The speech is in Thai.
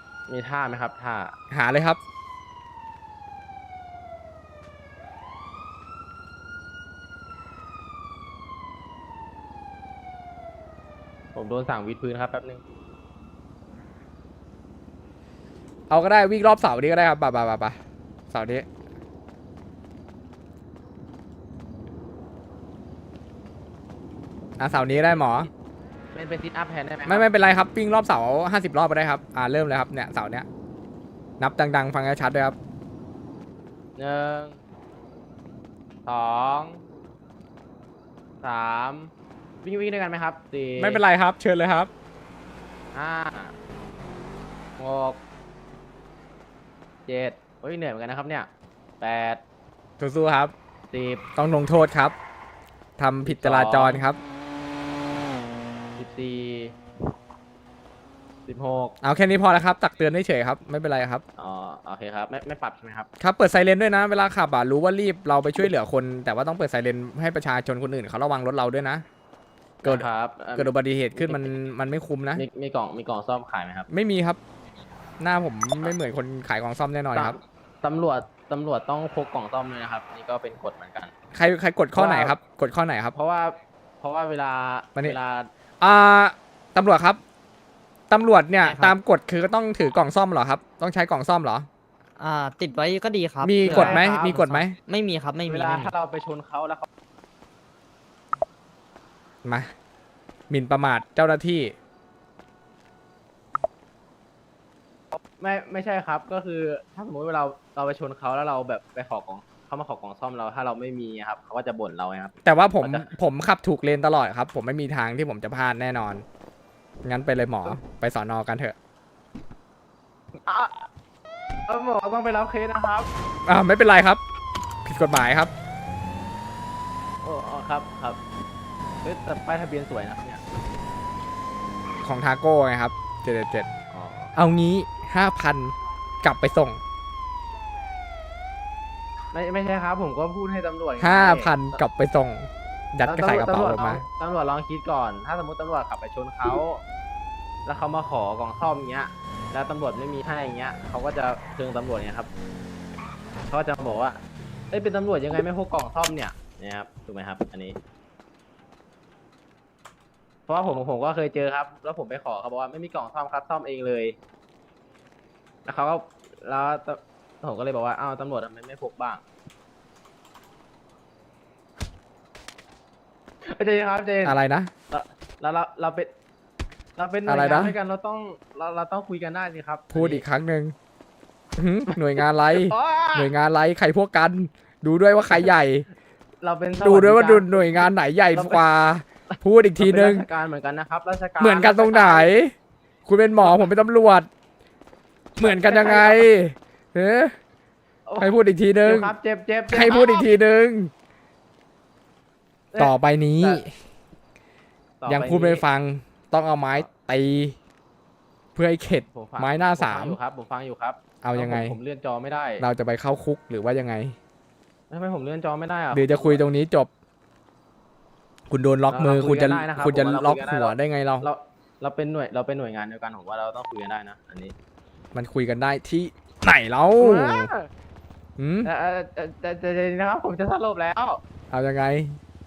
มีท่าไหมครับท่าหาเลยครับ ผมโดนสั่งวิดพื้นครับแป๊บนึงเอาก็ได้วิ่งรอบเสาร์นี้ก็ได้ครับป่ะป่ะป่ะป่ะเสาร์นี้อะเสาร์นี้ได้หมอ เป็นเป็นซิทอัพแทนได้ไหมครับไม่ไม่เป็นไรครับวิ่งรอบเสาห้าสิบรอบไปได้ครับอ่าเริ่มเลยครับเนี่ยเสาร์เนี้ยนับดัง ๆ ฟังให้ชัดด้วยครับหนึ่งสองสามวิ่งวิ่งด้วยกันไหมครับสี่ไม่เป็นไรครับ เชิญเลยครับห้าหกเจ็ดโอ้ยเหนื่อยเหมือนกันนะครับเนี่ยแปดสู้ๆครับสิบต้องลงโทษครับทำผิดจราจรครับ สิบสี่สิบหกเอาแค่นี้พอแล้วครับ ตักเตือนเฉยๆครับ ไม่เป็นไรครับ อ๋อโอเคครับ ไม่ไม่ปรับใช่ไหมครับ ครับ เปิดไซเรนด้วยนะ เวลาขับอะรู้ว่ารีบเราไปช่วยเหลือคน แต่ว่าต้องเปิดไซเรนให้ประชาชนคนอื่นเขาระวังรถเราด้วยนะ เกิดครับเอ่อเกิดอุบัติเหตุขึ้นมันมันไม่คุ้มนะ มีมีกล่องมีกล่องซ่อมขายไหมครับ ไม่มีครับ หน้าผมไม่เหมือนคนขายของซ่อมแน่นอนครับตำรวจตำรวจต้องพกกล่องซ่อมด้วยนะครับ นี่ก็เป็นกฎเหมือนกัน ใครใครกดข้อไหนครับ กดข้อไหนครับ เพราะว่า เพราะว่าเวลามานี่เวลา อ่าตำรวจครับตำรวจเนี่ยใช่ครับ ตามกฎคือก็ต้องถือกล่องซ่อมเหรอครับ ต้องใช้กล่องซ่อมเหรอ อ่า ติดไว้ก็ดีครับมีเผื่อกฎไหมครับ มีกฎไหมไม่มีครับไม่เวมีลาไม่มี ถ้าเราไปชนเขาแล้วเขามาหมิ่นประมาทเจ้าหน้าที่ ไม่ไม่ใช่ครับ ก็คือถ้าสมมติว่าเราเราไปชนเขาแล้วเราแบบไปขอกล่อง เขามาขอกล่องซ่อมเราถ้าเราไม่มีครับเขาก็จะบ่นเราไงครับ แต่ว่าผมมันจะผมขับถูกเลนตลอดครับ ผมไม่มีทางที่ผมจะพลาดแน่นอน งั้นไปเลยหมอไปสอนอกันเถอะอะเออหมอต้องไปรับเคสนะครับอ่าไม่เป็นไรครับ ผิดกฎหมายครับ โอ้อ๋อครับครับเฮ้ยแต่ป้ายทะเบียนสวยนะเนี่ยของทาโก้ไงครับเจ็ดเจ็ดอ๋อเอางี้ห้าพันกลับไปส่ง ไม่ไม่ใช่ครับ ผมก็พูดให้ตำรวจไงห้าพันกลับไปส่งยัดกระใส่กระเป๋าตำวจผมมาตำรวจลองคิดก่อน ถ้าสมมติตำรวจขับไปชนเขาแล้วเขามาขอกล่องซ่อมเงี้ย แล้วตำรวจไม่มีให้อย่างเงี้ยเขาก็จะเชิงตำรวจเนี่ยครับเขาก็จะบอกว่าเอ้ยเป็นตำรวจยังไงไม่พกกล่องซ่อมเนี่ยเนี่ยครับถูกไหมครับ อันนี้ เพราะว่าผมผมก็เคยเจอครับ แล้วผมไปขอเขาบอกว่าไม่มีกล่องซ่อมครับซ่อมเองเลย แล้วเขาก็แล้ว ผมก็เลยบอกว่าอ้าวตำรวจทำไมไม่พกบ้างเจนครับเจนอะไรนะ เราเราเราเป็นเราเป็นหน่วยอะไรงานนะด้วยกันเราต้องเราเราต้องคุยกันได้สิครับพูดอีกครั้งหนึ่งหืมหน่วยงานอะไร อ๋อหน่วยงานอะไรใครพวกกัน ดูด้วยว่าใครใหญ่ เราเป็นดูด้วยว่าสดูสหน่วยงานไหนใหญ่กว่า พูดอีกทีนึง เราเป็นราชการเหมือนกันนะครับราชการเหมือนกันตรงไหน คุณเป็นหมอผมเป็นตำรวจ เหมือนกันยังไง เฮ้โอ้ใครพูดอีกทีนึง เจ็บครับเจ็บเจ็บเจ็บใครพูดอีกทีนึงเอ้ยต่อไปนี้ ต่อปยังพูดไม่นี้ฟัง ต้องเอาไม้ตี เพื่อให้เข็ดผมฟังไม้หน้าผฟัสามอยู่ครับผมฟังอยู่ครับเอายังไง ผมผมเลื่อนจอไม่ได้เราจะไปเข้าคุกหรือว่ายังไง ทำไมผมเลื่อนจอไม่ได้อะ หรือจะคุยตรงนี้จบ คุณโดนล็อกมือ เราคุคุณยกัจะนได้นะครับคุณจะผมว่าเราล็อกคุยกันได้ หัวได้ไงเรา เราเราเป็นหน่วยเราเป็นหน่วยงานเดียวกันผมว่าเราต้องคุยกันได้นะอันนี้มันคุยกันได้ที่ ไหนเราหืมเอ่อเอ่อเอ่อเอ่อเดี๋ยวนะครับผมจะสรุปแล้ว เอายังไง